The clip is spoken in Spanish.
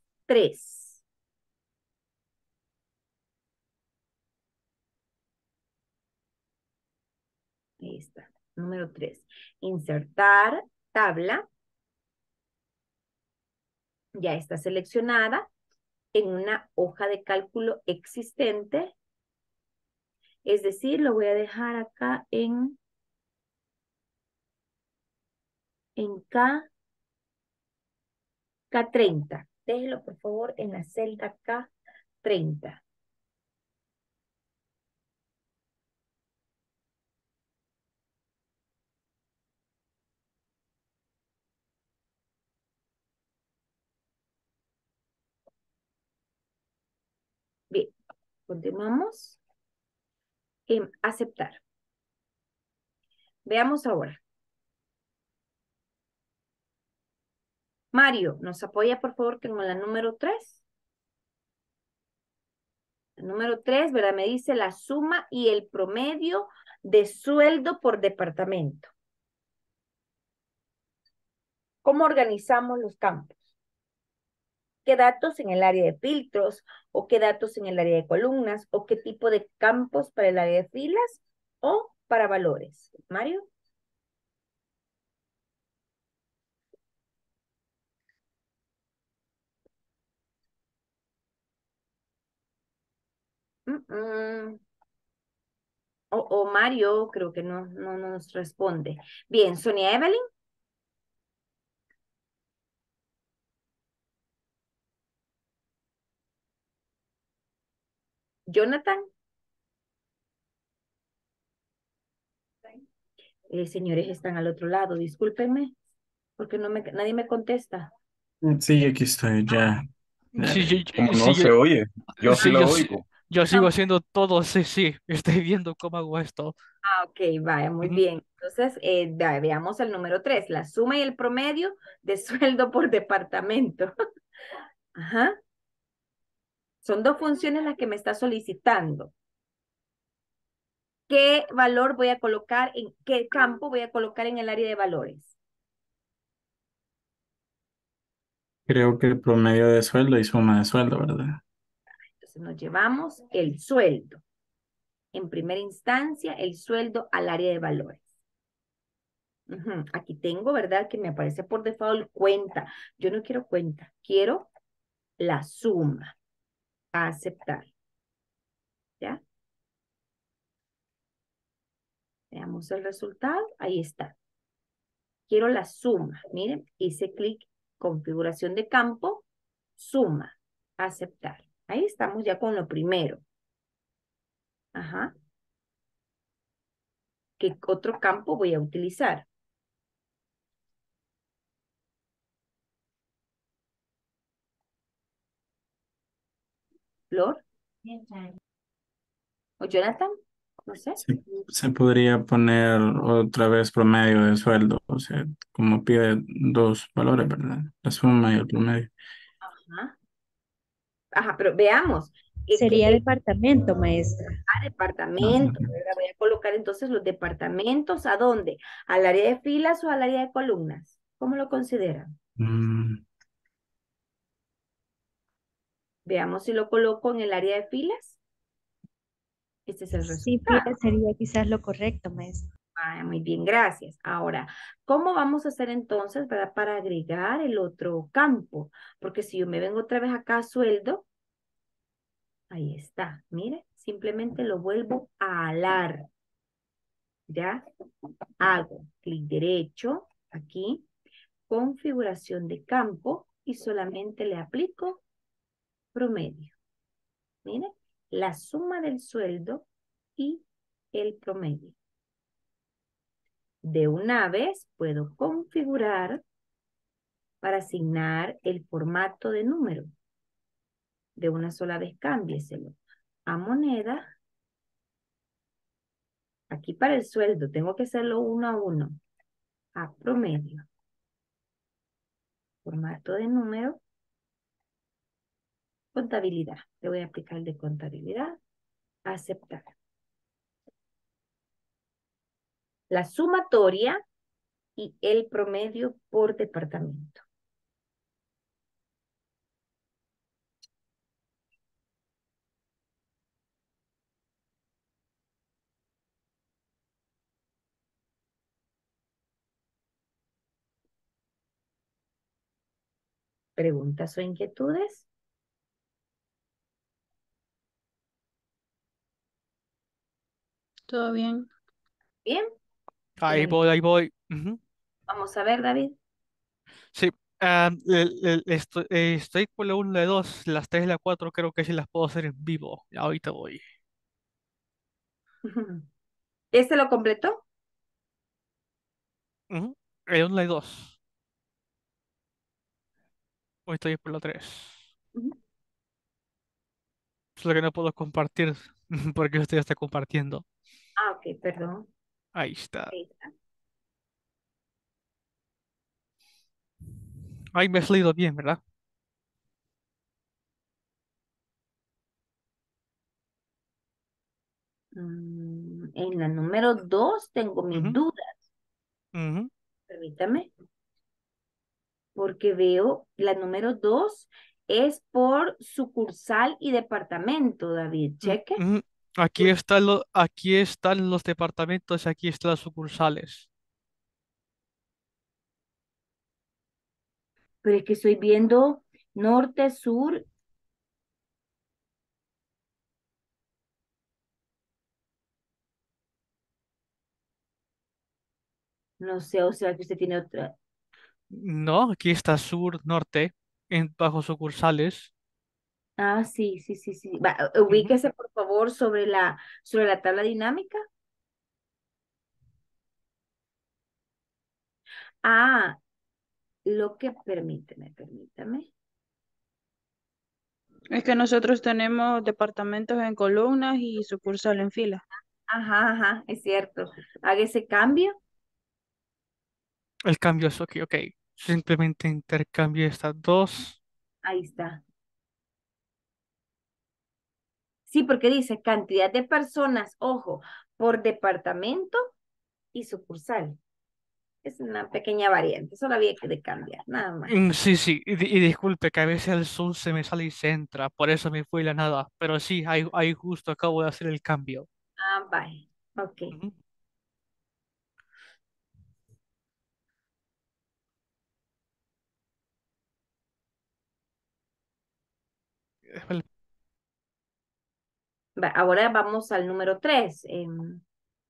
3. Ahí está. Número 3. Insertar tabla. Ya está seleccionada en una hoja de cálculo existente. Es decir, lo voy a dejar acá en, en K K30. Déjelo, por favor, en la celda K30. Bien, continuamos. En aceptar. Veamos ahora. Mario, ¿nos apoya por favor con la número 3? El número 3, ¿verdad? Me dice la suma y el promedio de sueldo por departamento. ¿Cómo organizamos los campos? ¿Qué datos en el área de filtros? ¿O qué datos en el área de columnas? ¿O qué tipo de campos para el área de filas? ¿O para valores? Mario. O, Mario, creo que no, no, nos responde. Bien, Sonia Evelyn. Jonathan. Eh, señores, están al otro lado, discúlpenme, porque no me, nadie me contesta. Sí, aquí estoy, ya. Sí, no se oye? Yo sí, lo oigo. Yo sigo haciendo todo, sí, sí, estoy viendo cómo hago esto. Ah, ok, vaya, muy bien. Entonces, eh, veamos el número tres, la suma y el promedio de sueldo por departamento. Ajá. Son dos funciones las que me está solicitando. ¿Qué valor voy a colocar, en qué campo voy a colocar en el área de valores? Creo que el promedio de sueldo y suma de sueldo, ¿verdad? nos llevamos el sueldo. En primera instancia, el sueldo al área de valores. Aquí tengo, ¿verdad? Que me aparece por default cuenta. Yo no quiero cuenta, quiero la suma. Aceptar. ¿Ya? Veamos el resultado. Ahí está. Quiero la suma. Miren, hice clic, configuración de campo, suma, aceptar. Ahí estamos ya con lo primero. Ajá. ¿Qué otro campo voy a utilizar? Flor o Jonathan, no sé. Se, se podría poner otra vez promedio de sueldo, o sea, como pide dos valores, ¿verdad? La suma y el promedio. Ajá. Ajá, pero veamos. ¿qué- Sería qué- departamento, maestra. Ah, departamento. Voy a colocar entonces los departamentos, ¿a dónde? ¿Al área de filas o al área de columnas? ¿Cómo lo consideran? Mm, Veamos si lo coloco en el área de filas. Este es el Sí, resultado. fila sería quizás lo correcto, maestra. Ah, muy bien, gracias. Ahora, ¿cómo vamos a hacer entonces, verdad, para agregar el otro campo? Porque si yo me vengo otra vez acá a sueldo, ahí está, mire, simplemente lo vuelvo a alar. ¿Ya? Hago clic derecho, aquí, configuración de campo y solamente le aplico promedio. Mire, la suma del sueldo y el promedio. De una vez puedo configurar para asignar el formato de número. De una sola vez cámbieselo a moneda. Aquí para el sueldo tengo que hacerlo uno a uno. A promedio. Formato de número. Contabilidad. Le voy a aplicar el de contabilidad. Aceptar. La sumatoria y el promedio por departamento. ¿Preguntas o inquietudes? ¿Todo bien? Bien, Ahí Bien. voy, ahí voy. Ujú. vamos a ver, David. Sí, ah, le- le- le estoy, eh, estoy con la 1, la 2, las 3 y la 4 creo que sí las puedo hacer en vivo. Ahorita voy. ¿Este lo completó? Ujú. El 1, la 2. Hoy estoy por la 3. Ujú. Solo que no puedo compartir porque usted ya está compartiendo. Ok, perdón. Ahí está. Ahí está. Ahí me has leído bien, ¿verdad? Mm, en la número 2 tengo mis dudas. ujú. Permítame. Porque veo la número 2 es por sucursal y departamento, David. Mm, Cheque. ujú. Aquí están lo- aquí están los departamentos, aquí están las sucursales. Pero es que estoy viendo norte, sur. No sé, o sea que usted tiene otra. No, aquí está sur, norte, en, bajo sucursales. Ah, sí, sí, sí, sí. Va, Ujú. ubíquese por favor sobre la, sobre la tabla dinámica. Ah, lo que permíteme, permítame. Es que nosotros tenemos departamentos en columnas y sucursal en fila. Ajá, ajá, es cierto. Haga ese cambio. El cambio es ok, ok. Simplemente intercambio estas dos. Ahí está. Sí, porque dice cantidad de personas, ojo, por departamento y sucursal. Es una pequeña variante, solo había que cambiar, nada más. Mm, sí, sí, y, disculpe que a veces el sur se me sale y se entra, por eso me fui la nada, pero sí, ahí, ahí justo acabo de hacer el cambio. Ah, vale, ok. Uh Ahora vamos al número tres. em,